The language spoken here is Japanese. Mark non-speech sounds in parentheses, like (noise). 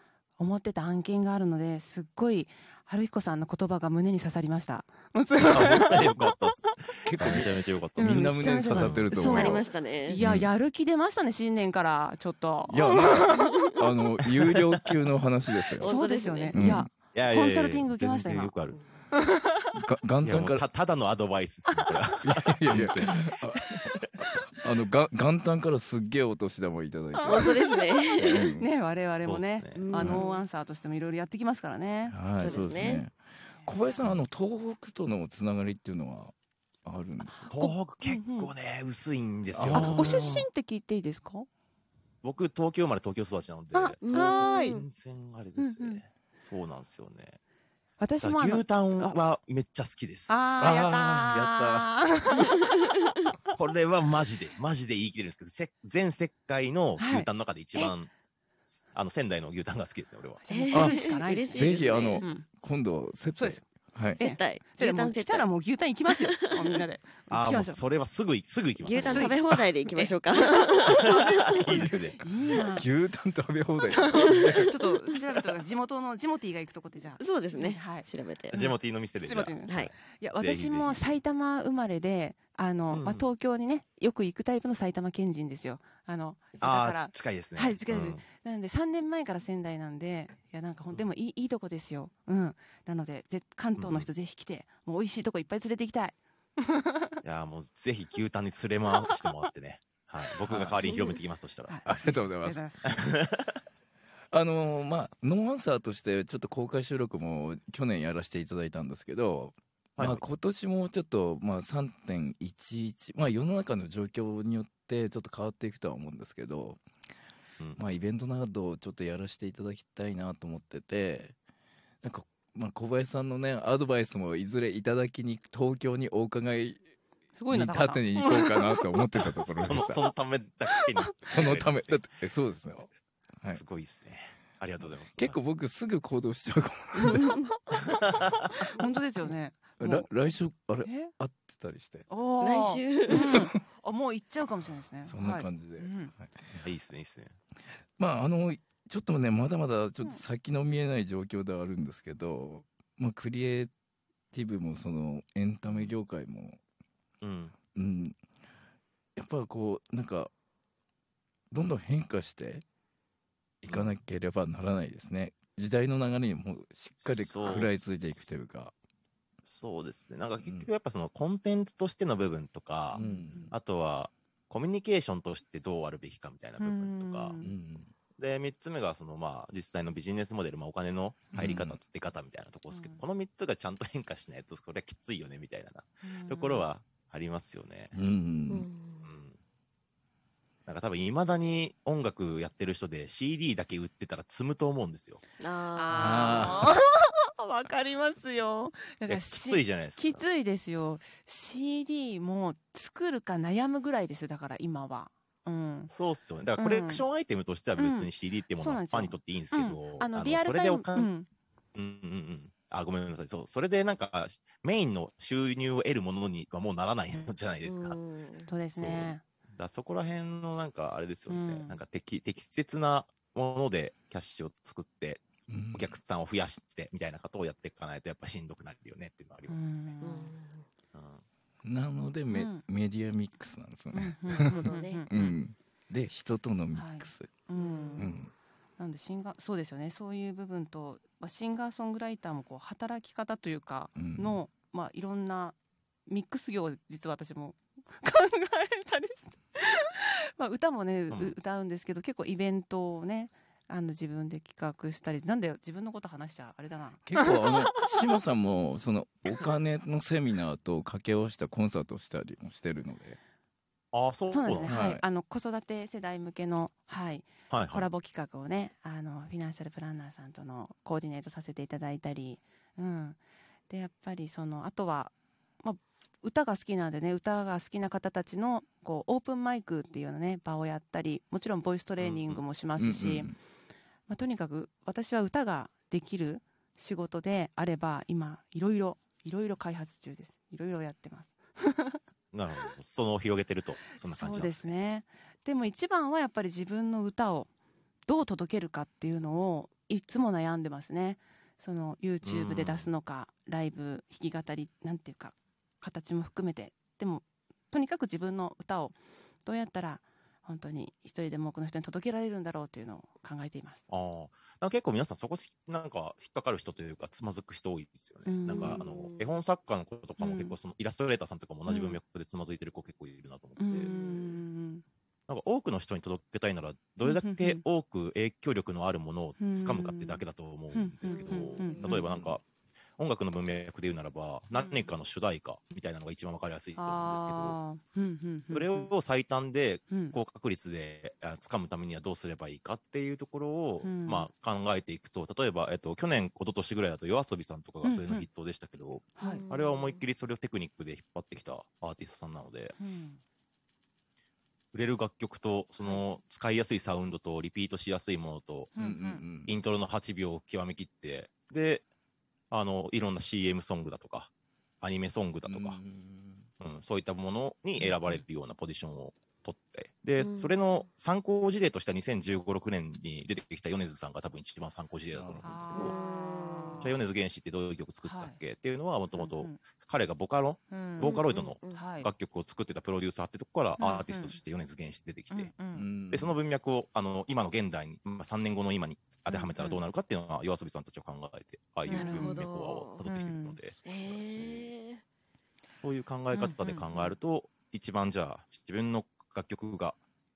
思ってた案件があるのですっごい春彦さんの言葉が胸に刺さりま (laughs) した。もうすごいあ本当によかったです。結構めちゃめちゃよかった。うんみんな胸に刺さってるとそ思ううなよりましたねい。や、うんやる気出ましたね新年からちょっと。いやなんかあの有料級の話ですよそうですよね。本当ですねいや、いやいやいやコンサルティング受けました全然今よくある。が元い旦やもかうらたただのアドバイスですねこ (laughs) れはいやいやああ (laughs) のが元旦からすっげえお年玉いただい本当ですね。て、うんね我々もねそうですうんあのノーアンサーとしてもいろいろやってきますからね。はいそそううでですすねね小林さんあの東北とのつながりっていうのはあるんですか東北結構ね、薄いんですよ。ああーご出身って聞いていいですか？僕、東京生まれ、東京育ちなので、あうんはーい。全然あれですうんうんね。そうなんですよね。私もあの牛タンはめっちゃ好きです。あーやったーこれはマジで、マジで言い切れるんですけど、せ全世界のはい牛タンの中で一番、あの、仙台の牛タンが好きですね、俺は。じゃあもう来るしかないですね。あぜひあのうん今度セッそトうですはいえ絶対。で牛タもン来絶たら対。もう牛タン行き (laughs) ますよ。もうみんなで。行ああ、きもまうしょう。それはすぐい、すぐ行きます。牛タン食べ放題で行きましょうか。いいですね。いいな。ち牛タン食べ放題ょっと調べたら地元のジモティが行くとこでじゃあ。 (laughs) そうですね。はい。調べて。ジモティーの店で。ジモティーのじゃあはい。いやぜひ私ぜひも埼玉生まれで、あの、うんまあ東京にねよく行くタイプの埼玉県人ですよ。あのだかあらあ、近いですね。はい近いですうんなので3年前から仙台なんでいやなんかほんでもいいいいとこですよ。うん。なのでぜ関東の人ぜひ来て、もう美味しいとこいっぱい連れて行きたい。いやー、もうぜひ牛タンに連れ回してもらってね。はい。僕が代わりに広めてきます、そしたら。はいありがとうございますありがとうございます。あのーまあノーアンサーとしてちょっと公開収録も去年やらせていただいたんですけど、はいまあ、今年もちょっと、まあ、3.11、まあ、世の中の状況によってちょっと変わっていくとは思うんですけど、うんまあ、イベントなどをちょっとやらせていただきたいなと思っててなんか、まあ、小林さんのねアドバイスもいずれいただきに東京にお伺いすごいなに高田さ縦ん。に行こうかなと思ってたところそでのしそた。のためだけに。 (laughs) そのためだってえそうですよはいすごいですね。ありがとうございます。結構僕すぐ行動しちゃうか本当ですよね。ももらう来週あれえ？会ってたりしておー (laughs) 来。週。うんあもう行っちゃうかもしれないです (laughs) ね。そんなはい感じで、うんはいあいいですね、いいですね。まああのちょっとねまだまだちょっと先の見えない状況ではあるんですけど、まあクリエイティブもそのエンタメ業界も、うん。うん、やっぱこうなんかどんどん変化していかなければならないですね。時代の流れにもうしっかりそう食らいついていくというか。そうですね。なんか結局やっぱそのコンテンツとしての部分とか、うんあとはコミュニケーションとしてどうあるべきかみたいな部分とかううんんで3つ目がそのまあ実際のビジネスモデル、まあ、お金の入り方うんと出方みたいなところですけど、うんこの3つがちゃんと変化しないとそれはきついよねみたいなところ。はありますよね。うんうんうんなんか多分いまだに音楽やってる人で CD だけ売ってたら積むと思うんですよ。あああ。 (laughs) わかりますよ。だいかやらきついしじゃないですか。きついですよ。CD も作るか悩むぐらいですよだから今は。うん。そうっすよね。だからコレクションアイテムとしては別うんに CD ってものそうなんはですフよァンにとっていいんですけど、あのリアルそタれイでム。おう金、んうんうんうん。あ、ごめんなさい。そう、それでなんか、メインの収入を得るものにはもうならないのじゃないーですうか。だかんそうですね。らそこら辺のなんか、あれですよね。うんなんか適、適切なものでキャッシュを作って、うんお客さんを増やして、みたいなことをやっていかないと、やっぱしんどくなるよねっていうのはありう。ますよね。うんんなのでメ,、うんメディアミックスなんですよね。うんほどねうんで人とのミックス。ううんんなんでシンガーそうですよねそういう部分と、まあ、シンガーソングライターもこう働き方というかうんの、まあ、いろんなミックス業を実は私も (laughs) 考えたりして (laughs) まあ歌もね、ううん歌うんですけど結構イベントをねあの自分で企画したりなんで自分のこと話しちゃうあれだな結構あの志麻さんもそのお金のセミナーと掛け合わせたコンサートをしたりもしてるのでああ、そうそうなんですなね、んだはいはいあの子育て世代向けの、はい、はいコはラい。ボ企画をねあのフィナンシャルプランナーさんとのコーディネートさせていただいたり、うん、でやっぱりそのあとは、まあ、歌が好きなんでね歌が好きな方たちのこうオープンマイクっていうようなね場をやったりもちろんボイストレーニングもしますし、うんうんまあ、とにかく私は歌ができる仕事であれば今いろいろいろいろ開発中ですいろいろやってますなるほど。その広げてると、そんな感じそうなんです。ねでも一番はやっぱり自分の歌をどう届けるかっていうのをいつも悩んでますねその YouTube で出すのか、ライブ弾き語りなんていうか形も含めてでもとにかく自分の歌をどうやったら本当に一人でも多くの人に届けられるんだろうというのを考えていますああ。なんか結構皆さんそこし、なんか引っかかる人というか、つまずく人多いですよね。うんなんか、あの、絵本作家の子とかも結構、その、イラストレーターさんとかも同じ文脈でつまずいてる子結構いるなと思って。うーんなんか多くの人に届けたいなら、どれだけ多く影響力のあるものを掴むかってだけだと思うんですけどうんうんうんうんう、ん例えばなんか、音楽の文脈で言うならば、何かの主題歌みたいなのが一番わかりやすいと思うんですけど、あーうんうんうんそれを最短でうん高確率であ掴むためにはどうすればいいかっていうところを、うんまあ、考えていくと、例えば、えっと、去年、一昨年ぐらいだと YOASOBI さんとかがそれの筆頭でしたけど、はいうんあれは思いっきりそれをテクニックで引っ張ってきたアーティストさんなので、うん売れる楽曲と、その使いやすいサウンドと、リピートしやすいものと、うんうんうイんントロの8秒を極めきって、で、あの、いろんな CM ソングだとか、アニメソングだとか、うんそういったものに選ばれるようなポジションを取って、で、うんそれの参考事例としては2015、6年に出てきた米津さんが多分一番参考事例だと思うんですけなるほどど、じゃあ米津玄師ってどういう曲作ってたっけ、っていうのは、もともとうん彼がボカロ、うんボーカロイドのうんうんうんはい楽曲を作ってたプロデューサーってとこからうんうんアーティストとして米津玄師出てきて、うんうんうんで、その文脈を、あの、今の現代に、まあ、3年後の今に当てはめたらどうなるかっていうのは、夜遊びさんたちを考えて、ああいうなるほ文ど脈を辿ってきているので、えそういう考え方で考えると、一番じゃあ、自分の楽曲が